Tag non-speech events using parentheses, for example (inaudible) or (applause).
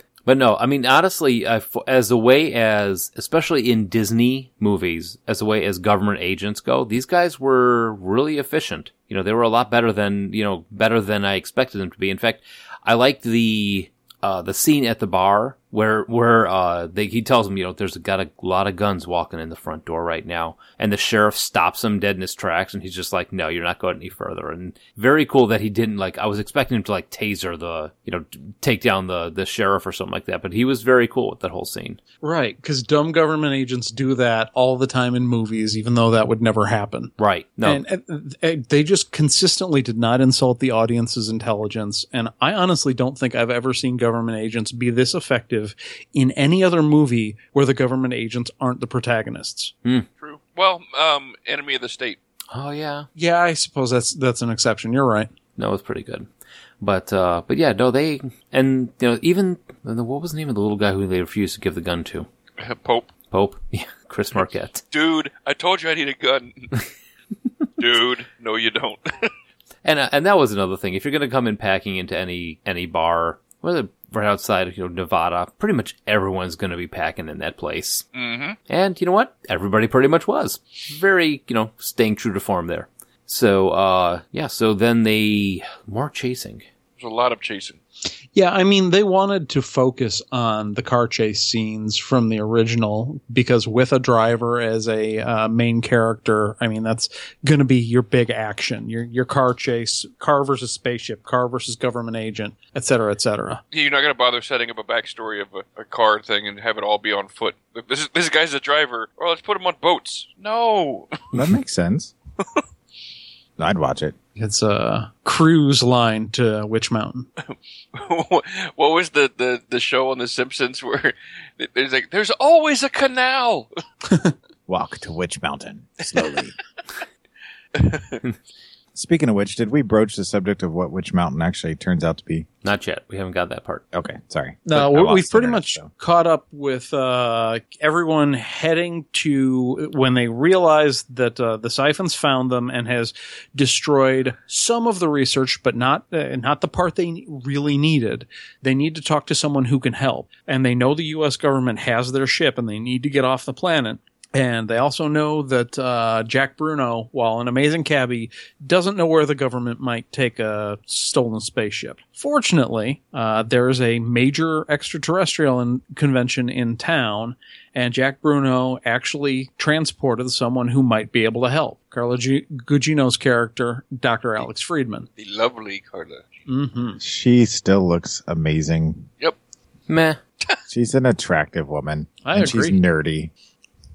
but no, I mean, honestly, I f as a way as, especially in Disney movies, as a way as government agents go, these guys were really efficient. You know, they were a lot better than, you know, better than I expected them to be. In fact, I liked the, uh, the scene at the bar where, where, uh, they, he tells him, you know, there's got a lot of guns walking in the front door right now. And the sheriff stops him dead in his tracks and he's just like, no, you're not going any further. And very cool that he didn't like, I was expecting him to like taser the, you know, t- take down the, the sheriff or something like that. But he was very cool with that whole scene. Right, because dumb government agents do that all the time in movies, even though that would never happen. Right. No. And uh, uh, they just consistently did not insult the audience's intelligence. And I honestly don't think I've ever seen government agents be this effective in any other movie where the government agents aren't the protagonists. True. Well, um, enemy of the state. (laughs) oh yeah. Yeah, I suppose that's that's an exception. You're right. No, it was pretty good. But, uh, but yeah, no, they, and, you know, even, what was the name of the little guy who they refused to give the gun to? Pope, Pope? (laughs) Yeah. Chris Marquette. dude, I told you I need (laughs) a gun. dude, no, you don't. And uh, and that was another thing. If you're going to come in packing into any any bar, whether right outside you know Nevada, pretty much everyone's going to be packing in that place. Mm-hmm. And you know what? Everybody pretty much was very you know staying true to form there. So uh yeah, so then they more chasing. There's a lot of chasing. Yeah, I mean, they wanted to focus on the car chase scenes from the original because with a driver as a uh, main character, I mean, that's going to be your big action. Your your car chase, car versus spaceship, car versus government agent, et cetera, et cetera. You're not going to bother setting up a backstory of a, a car thing and have it all be on foot. Look, This is, this guy's a driver. Well, let's put him on boats. No, (laughs) That makes sense. (laughs) I'd watch it. It's a cruise line to Witch Mountain. what was the, the, the show on The Simpsons where (laughs) there's like there's always a canal? (laughs) Walk to Witch Mountain slowly. Speaking of which, did we broach the subject of what Witch Mountain actually turns out to be? Not yet. We haven't got that part. Okay, sorry. No, But I we- lost we've pretty internet, much so. caught up with uh, everyone heading to when they realize that uh, the siphons found them and has destroyed some of the research, but not uh, not the part they really needed. They need to talk to someone who can help, and they know the U.S. government has their ship, and they need to get off the planet. And they also know that uh, Jack Bruno, while an amazing cabbie, doesn't know where the government might take a stolen spaceship. Fortunately, uh, there is a major extraterrestrial in- convention in town, and Jack Bruno actually transported someone who might be able to help. Carla G- Gugino's character, Dr. Alex Friedman. Mm-hmm. The lovely Carla. She still looks amazing. Yep. Meh. She's an attractive woman. I and she's agree. nerdy.